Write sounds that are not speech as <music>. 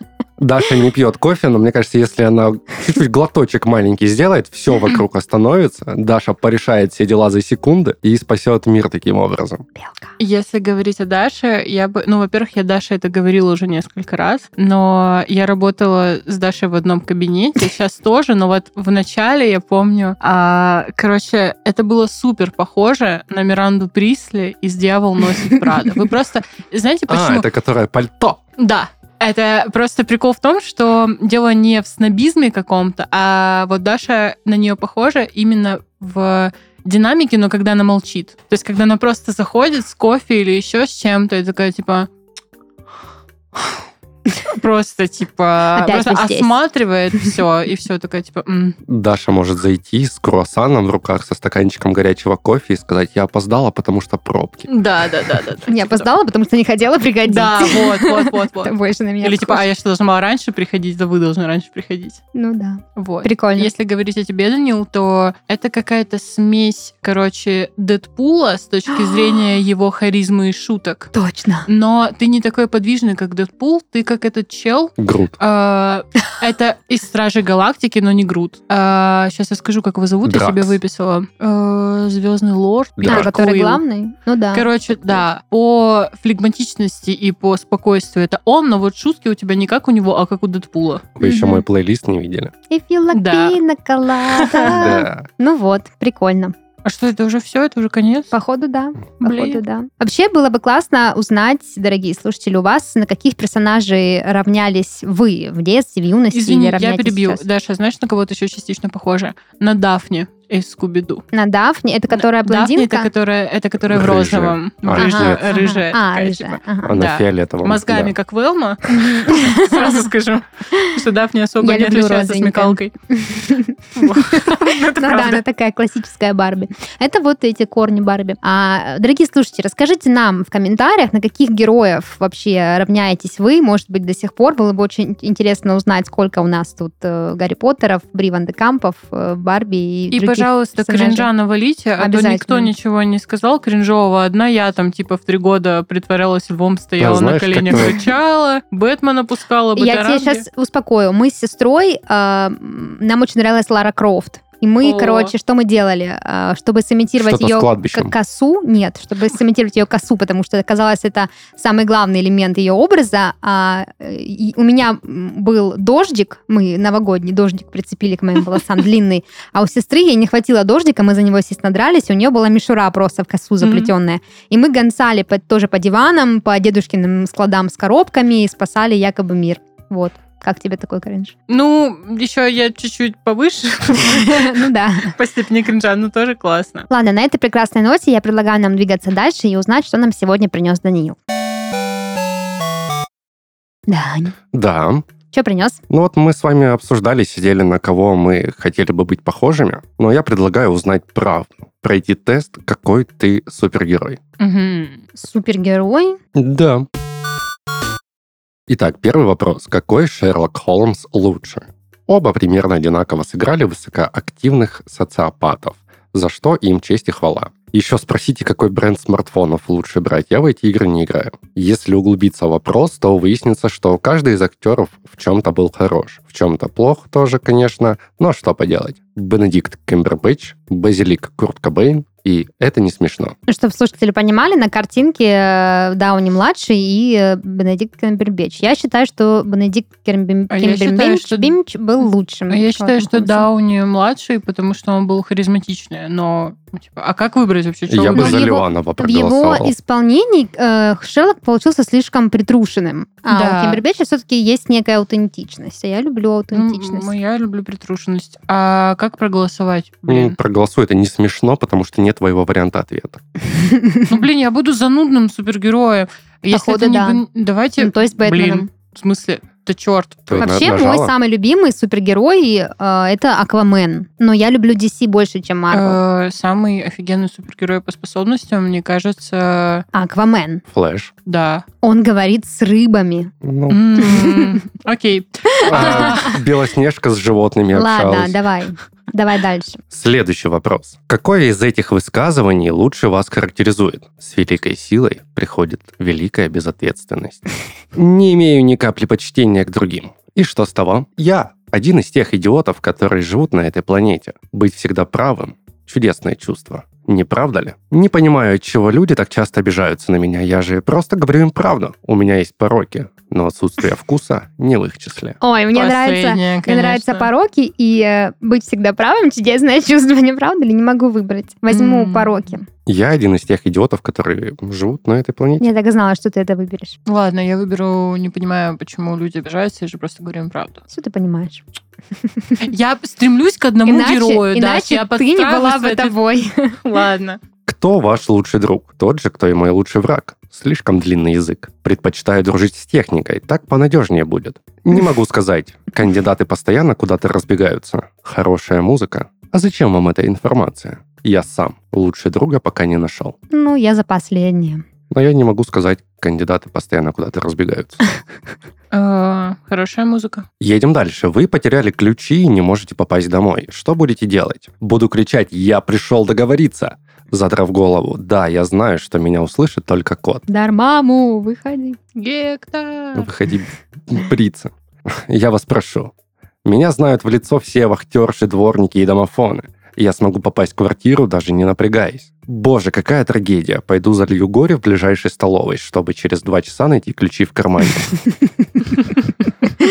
Даша не пьет кофе, но мне кажется, если она чуть-чуть глоточек маленький сделает, все вокруг остановится. Даша порешает все дела за секунды и спасет мир таким образом. Белка. Если говорить о Даше, я бы... Ну, во-первых, я Даше это говорила уже несколько раз, но я работала с Дашей в одном кабинете, сейчас тоже, но вот в начале я помню... а, короче, это было супер похоже на Миранду Присли из «Дьявол носит Прада». Вы просто... Знаете, А, почему? это которая пальто. Да. Это просто прикол в том, что дело не в снобизме каком-то, а вот Даша на нее похожа именно в динамике, но когда она молчит. То есть, когда она просто заходит с кофе или еще с чем-то, и такая, типа... Просто, типа, Опять просто мы здесь. осматривает все, и все такая, типа, «М, Даша может зайти с круассаном в руках, со стаканчиком горячего кофе и сказать, я опоздала, потому что пробки. да, да, да, да. да». Я опоздала, потому что не хотела пригодиться. Да, вот, вот, вот, <laughs> Это вот. больше на меня Или типа, а похоже. я что, должна была раньше приходить, да вы должны раньше приходить. а Ну да, Вот. прикольно. А Если говорить о тебе, Данил, то это какая-то смесь, короче, Дэдпула с <gasps> точки зрения его харизмы и шуток. Точно. Но ты не такой подвижный, как Дэдпул, ты как этот чел. Грут. <laughs> э, Это из Стражей Галактики, но не Грут. Сейчас я скажу, как его зовут, я Дракс. себе выписала. Э, Звездный лорд. Да. А, который Куилл. главный? Ну да. Короче, да, по флегматичности и по спокойствию это он, но вот шутки у тебя не как у него, а как у Дэдпула. Вы еще Мгм. мой плейлист не видели. If you like Да. pina colada. Да. Ну вот, прикольно. А что, это уже все? Это уже конец? Походу, да. Блин. Походу, да. Вообще было бы классно узнать, дорогие слушатели, у вас на каких персонажей равнялись вы в детстве, в юности Извини, или я равняетесь перебью. сейчас? Даша, знаешь, на кого-то еще частично похожа? На Дафни из Скуби-Ду. На Дафне, это которая Дафни, это А блондинка? которая, это которая в Рыжая. розовом. А, Рыжая. рыжая. рыжая такая, Ага, ага. А, рыжая. типа. ага. Она Да. фиолетовая. Мозгами, Да. как <laughs> Велма. Сразу скажу, что Дафни особо Я не люблю отличается розовенькое. <laughs> смекалкой. Вот. <laughs> Это Ну да, правда. она такая классическая Барби. Это вот эти корни Барби. А, дорогие слушатели, расскажите нам в комментариях, на каких героев вообще равняетесь вы, может быть, до сих пор. Было бы очень интересно узнать, сколько у нас тут э, Гарри Поттеров, Бриван де Кампов, э, Барби и, И, других. пожалуйста, персонажей. кринжа навалите, а то Обязательно. никто ничего не сказал кринжового. Одна я там типа в три года притворялась львом, стояла на знаешь, коленях, как-то- рычала, Бэтмена пускала, Я тебя бытаранги. сейчас успокою. Мы с сестрой, э, м, нам очень нравилась Лара Крофт. И мы, О. короче, что мы делали? Э, Чтобы сымитировать Что-то с ее кладбищем. к- косу, нет, чтобы сымитировать ее косу, потому что, казалось, это самый главный элемент ее образа. А, э, и у меня м, был дождик, мы новогодний дождик прицепили к моим волосам, длинный, а у сестры ей не хватило дождика, мы за него, естественно, дрались, и у нее была мишура просто в косу заплетенная. И мы гонцали по- тоже по диванам, по дедушкиным складам с коробками и спасали якобы мир. Вот. Как тебе такой <laughs> кринж? Ну, еще я чуть-чуть повыше <laughs> Ну да. по степени кринжа, но тоже классно. Ладно, на этой прекрасной ноте я предлагаю нам двигаться дальше и узнать, что нам сегодня принес Даниил. Дань, Да. что принес? Ну вот мы с вами обсуждали, сидели на кого мы хотели бы быть похожими, но я предлагаю узнать правду, пройти тест, какой ты супергерой. Супергерой. Да. Итак, первый вопрос. Какой Шерлок Холмс лучше? Оба примерно одинаково сыграли высокоактивных социопатов, за что им честь и хвала. Еще спросите, какой бренд смартфонов лучше брать. Я в эти игры не играю. Если углубиться в вопрос, то выяснится, что каждый из актеров в чем-то был хорош. В чем-то плох тоже, конечно, но что поделать. Бенедикт Кембербэтч, Базилик Курт Кобейн, и это не смешно. Ну, Чтобы слушатели понимали, на картинке э, Дауни-младший и э, Бенедикт Кембербич. Я считаю, что Бенедикт Кембербич А я считаю, что- А был лучшим. Ну, Я считаю, человеком что Холмсом. Дауни младший, потому что он был харизматичный, но ну, типа, а как выбрать вообще, что Я бы Ну, за его- Ливанова В его проголосовал. исполнении э, Шерлок получился слишком притрушенным. А Да. у Кембербэтча все-таки есть некая аутентичность. А я люблю аутентичность. Ну, Я люблю притрушенность. А как проголосовать? Ну, Блин. проголосуй, это не смешно, потому что нет твоего варианта ответа. Ну, блин, я буду занудным супергероем. Если Походу, это не да. бен- Давайте... Ну, то есть Бэтменом. Блин, в смысле? Да черт. Ты на- Вообще, мой нажала? самый любимый супергерой э, это Аквамен. Но я люблю DC больше, чем Marvel. Э, Самый офигенный супергерой по способностям, мне кажется, А Аквамен. Флэш. да. Он говорит с рыбами. Ну, <laughs> М, Окей. а, Белоснежка с животными Ладно, общалась. давай. Давай дальше. Следующий вопрос. Какое из этих высказываний лучше вас характеризует? С великой силой приходит великая безответственность. Не имею ни капли почтения к другим. И что с того? Я один из тех идиотов, которые живут на этой планете. Быть всегда правым – чудесное чувство. Не правда ли? Не понимаю, от чего люди так часто обижаются на меня. Я же просто говорю им правду. У меня есть пороки, но отсутствие вкуса не в их числе. Ой, мне нравится. Мне нравятся пороки и э, быть всегда правым чудесное <laughs> чувство, не правда ли? Не могу выбрать. Возьму М. пороки. Я один из тех идиотов, которые живут на этой планете. Я так и знала, что ты это выберешь. Ладно, я выберу, не понимаю, почему люди обижаются, я же просто говорю им <laughs> правду. Что ты понимаешь? Я стремлюсь к одному иначе герою, да. иначе ты не была бы тобой. <laughs> Ладно. Кто ваш лучший друг? Тот же, кто и мой лучший враг. Слишком длинный язык. Предпочитаю дружить с техникой, так понадежнее будет. Не могу сказать. Кандидаты постоянно куда-то разбегаются. Хорошая музыка. А зачем вам эта информация? Я сам лучше друга пока не нашел. Ну, я за последнее. Но я не могу сказать, кандидаты постоянно куда-то разбегаются. Э, Хорошая музыка. Едем дальше. Вы потеряли ключи и не можете попасть домой. Что будете делать? Буду кричать «Я пришел договориться!» Задрав голову. Да, я знаю, что меня услышит только кот. Дар маму, выходи. Гектор. Выходи бриться. Я вас прошу. Меня знают в лицо все вахтерши, дворники и домофоны. Я смогу попасть в квартиру, даже не напрягаясь. Боже, какая трагедия. Пойду залью горе в ближайшей столовой, чтобы через два часа найти ключи в кармане.